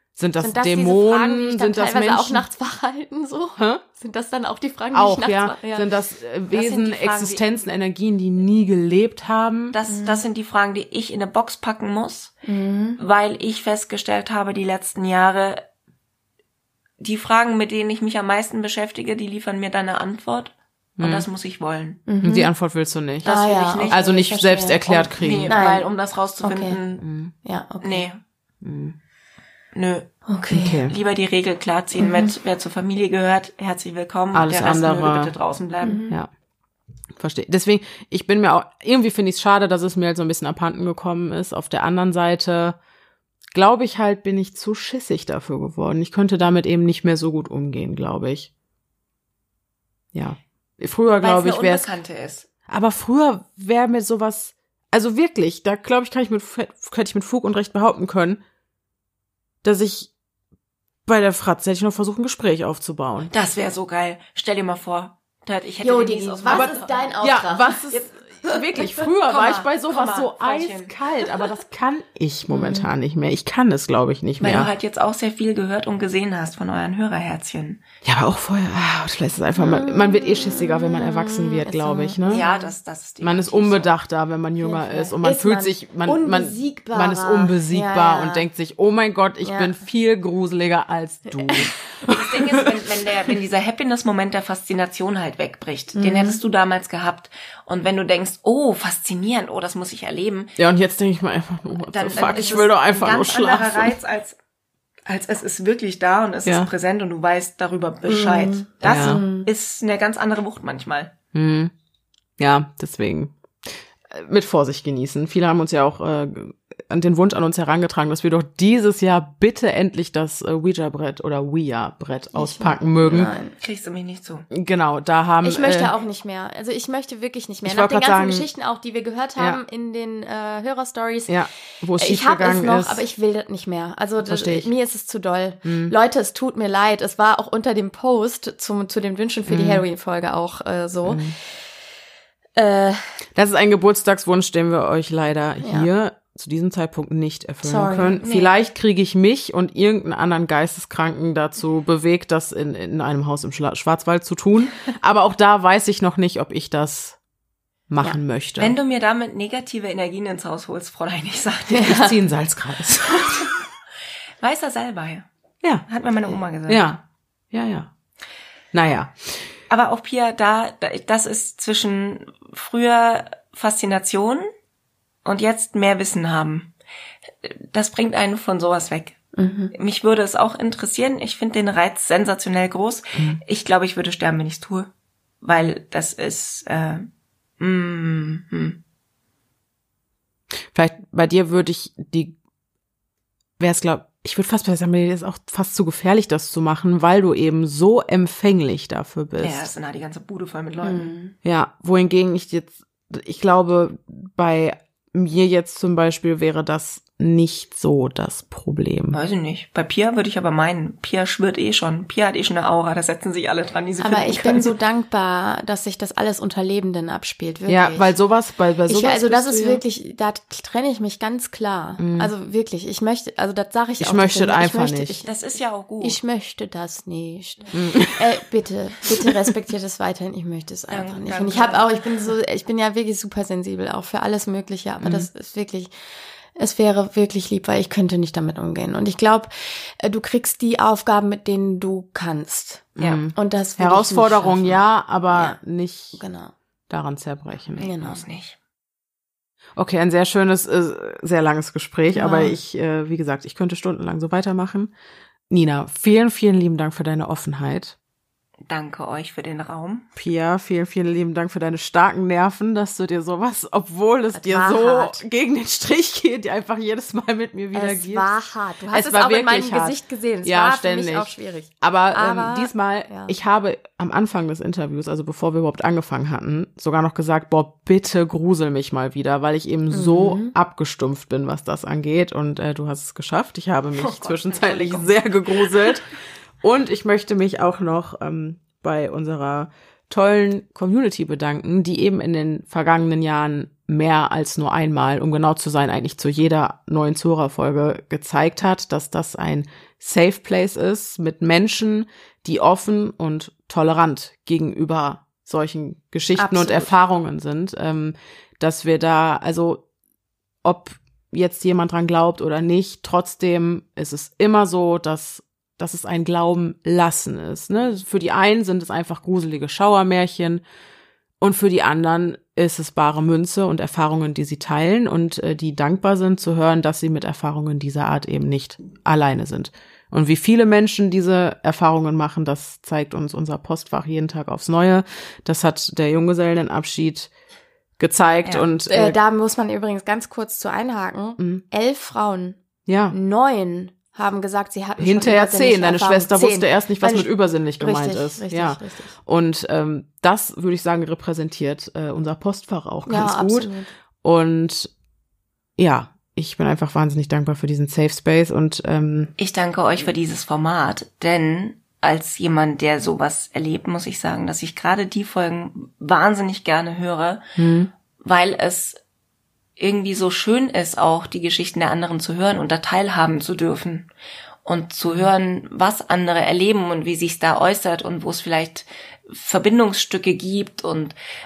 Sind das Sind das Dämonen? Fragen, die Sind das Menschen? auch nachts wach halten, so? Hä? Sind das dann auch die Fragen, die Auch, ich nachts ja. wach, ja. Sind das äh, sind Wesen, die Fragen, die- Existenzen, Energien, die nie gelebt haben? Das, das sind die Fragen, die ich in eine Box packen muss, Mhm. weil ich festgestellt habe, die letzten Jahre, die Fragen, mit denen ich mich am meisten beschäftige, die liefern mir dann eine Antwort. Und das muss ich wollen. Und Die Antwort willst du nicht. Das Mhm. Ah, will ja, ich nicht. okay. also nicht selbst erklärt Und- kriegen. Nee, Nein. weil um das rauszufinden, Ja, okay. nee. Nö. Okay. Okay. Lieber die Regel klarziehen, mit, wer zur Familie gehört, herzlich willkommen. Alles andere- möge bitte draußen bleiben. Ja. Verstehe. Deswegen, ich bin mir auch, irgendwie finde ich es schade, dass es mir halt so ein bisschen abhanden gekommen ist. Auf der anderen Seite, glaube ich halt, bin ich zu schissig dafür geworden. Ich könnte damit eben nicht mehr so gut umgehen, glaube ich. Ja. Früher, glaube ich, wäre es. Unbekannte ist. Aber früher wäre mir sowas, also wirklich, da glaube ich, kann ich mit, könnte ich mit Fug und Recht behaupten können, dass ich bei der Fratze hätte ich noch versucht, ein Gespräch aufzubauen. Das wäre so geil. Stell dir mal vor, da- ich hätte Jo, Denise aus was ist dein Auftrag? Ja, was ist wirklich früher Komm war ich bei sowas komm mal, so Freundchen. eiskalt, aber das kann ich momentan nicht mehr. Ich kann es, glaube ich, nicht Weil mehr. du halt jetzt auch sehr viel gehört und gesehen hast von euren Hörerherzchen. ja, aber auch vorher, ah, vielleicht ist es einfach man, man wird eh schissiger, wenn man erwachsen wird, Ist glaube ich, ne? Ja, das, das ist Man ist definitiv so. unbedachter, wenn man jünger Fall. ist und man Ist fühlt man sich man man man ist unbesiegbar Ja, ja. und denkt sich, oh mein Gott, ich Ja. bin viel gruseliger als du. Das Ding ist, wenn, wenn, der, wenn dieser Happiness-Moment der Faszination halt wegbricht, den hättest du damals gehabt. Und wenn du denkst, oh, faszinierend, oh, das muss ich erleben, ja, und jetzt denke ich mir einfach nur, what dann, the fuck, ich will doch einfach ein nur ganz anderer schlafen. Reiz als als es ist wirklich da und es Ja. ist präsent und du weißt darüber Bescheid. Das Ja. ist eine ganz andere Wucht manchmal. Hm. Ja, deswegen mit Vorsicht genießen. Viele haben uns ja auch äh, an den Wunsch an uns herangetragen, dass wir doch dieses Jahr bitte endlich das äh, Ouija-Brett oder Ouija-Brett auspacken mögen. Nein. Kriegst du mich nicht zu. Genau, da haben Ich möchte äh, auch nicht mehr. Also ich möchte wirklich nicht mehr. Ich Nach den ganzen sagen- Geschichten auch, die wir gehört Ja. haben in den äh, Hörerstories. ja, wo es Ich habe es noch, ist. aber ich will das nicht mehr. Also das, mir ist es zu doll. Leute, es tut mir leid. Es war auch unter dem Post zum, zu den Wünschen für die Halloween-Folge auch äh, so. Äh, Das ist ein Geburtstagswunsch, den wir euch leider hier zu diesem Zeitpunkt nicht erfüllen Sorry. können. Nee. Vielleicht kriege ich mich und irgendeinen anderen Geisteskranken dazu bewegt, das in, in einem Haus im Schla Schwarzwald zu tun. Aber auch da weiß ich noch nicht, ob ich das machen möchte. Wenn du mir damit negative Energien ins Haus holst, Fräulein, ich sag dir. ich ziehe einen Salzkreis. Weißer Salbei. ja, Hat mir meine Oma gesagt. ja, ja, ja. Naja, Aber auch Pia, da, da, das ist zwischen früher Faszination und jetzt mehr Wissen haben. Das bringt einen von sowas weg. Mich würde es auch interessieren. Ich finde den Reiz sensationell groß. Ich glaube, ich würde sterben, wenn ich es tue. Weil das ist, äh, mm, mm. vielleicht bei dir würde ich die, wäre es glaub, ich würde fast sagen, mir ist auch fast zu gefährlich, das zu machen, weil du eben so empfänglich dafür bist. ja, es ist dann die ganze Bude voll mit Leuten. Ja, wohingegen ich jetzt, ich glaube, bei mir jetzt zum Beispiel wäre das nicht so das Problem. Weiß ich nicht. Bei Pia würde ich aber meinen, Pia schwirrt eh schon. Pia hat eh schon eine Aura, da setzen sich alle dran, die sie aber ich können. bin so dankbar, dass sich das alles unter Lebenden abspielt. Wirklich. Ja, weil sowas, bei, bei sowas ich, also das ist ja- wirklich, da trenne ich mich ganz klar. Also wirklich, ich möchte, also das sage ich Ich auch. möchte Kindern. einfach möchte, nicht. Ich, Das ist ja auch gut. ich möchte das nicht. äh, bitte, bitte respektiert es weiterhin. Ich möchte es einfach Danke, nicht. Und ich habe auch, ich bin so, ich bin ja wirklich super sensibel auch für alles Mögliche, aber das ist wirklich. Es wäre wirklich lieb, weil ich könnte nicht damit umgehen. Und ich glaube, äh, du kriegst die Aufgaben, mit denen du kannst. Ja. Und das Herausforderung ich ja, aber Ja. nicht. Genau. daran zerbrechen. Genau. Muss nicht. Okay, ein sehr schönes, äh, sehr langes Gespräch, Ja. aber ich, äh, wie gesagt, ich könnte stundenlang so weitermachen. Nina, vielen, vielen lieben Dank für deine Offenheit. Danke euch für den Raum. Pia, vielen, vielen lieben Dank für deine starken Nerven, dass du dir sowas, obwohl es dir so hart. gegen den Strich geht, einfach jedes Mal mit mir wieder Es gibst. war hart. Du hast Es es, auch in meinem hart. Gesicht gesehen. Es Ja, war ständig. für mich auch schwierig. Aber, Aber, ähm, diesmal, ja. ich habe am Anfang des Interviews, also bevor wir überhaupt angefangen hatten, sogar noch gesagt, boah, bitte grusel mich mal wieder, weil ich eben so Mhm. abgestumpft bin, was das angeht. Und äh, du hast es geschafft. Ich habe mich Oh Gott, zwischenzeitlich sehr gegruselt. Und ich möchte mich auch noch ähm, bei unserer tollen Community bedanken, die eben in den vergangenen Jahren mehr als nur einmal, um genau zu sein, eigentlich zu jeder neuen Zora-Folge gezeigt hat, dass das ein Safe Place ist mit Menschen, die offen und tolerant gegenüber solchen Geschichten und Absolut. Erfahrungen sind, ähm, dass wir da, also ob jetzt jemand dran glaubt oder nicht, trotzdem ist es immer so, dass dass es ein Glauben lassen ist. Ne? Für die einen sind es einfach gruselige Schauermärchen und für die anderen ist es bare Münze und Erfahrungen, die sie teilen und äh, die dankbar sind zu hören, dass sie mit Erfahrungen dieser Art eben nicht alleine sind. Und wie viele Menschen diese Erfahrungen machen, das zeigt uns unser Postfach jeden Tag aufs Neue. Das hat der Junggesellenabschied gezeigt Ja. und Äh, äh, da muss man übrigens ganz kurz zu einhaken. mh, Elf Frauen, ja. neun haben gesagt, sie hatten Hinterher zehn. Deine Erfahrungen. Schwester Zehn. wusste erst nicht, was Meine mit übersinnlich gemeint richtig, ist. Richtig, ja. richtig. Und ähm, das würde ich sagen repräsentiert äh, unser Postfach auch ganz ja, gut. absolut. Und ja, ich bin einfach wahnsinnig dankbar für diesen Safe Space und ähm, Ich danke euch für dieses Format, denn als jemand, der sowas erlebt, muss ich sagen, dass ich gerade die Folgen wahnsinnig gerne höre, hm, weil es irgendwie so schön ist, auch die Geschichten der anderen zu hören und da teilhaben zu dürfen und zu hören, was andere erleben und wie sich's da äußert und wo es vielleicht Verbindungsstücke gibt und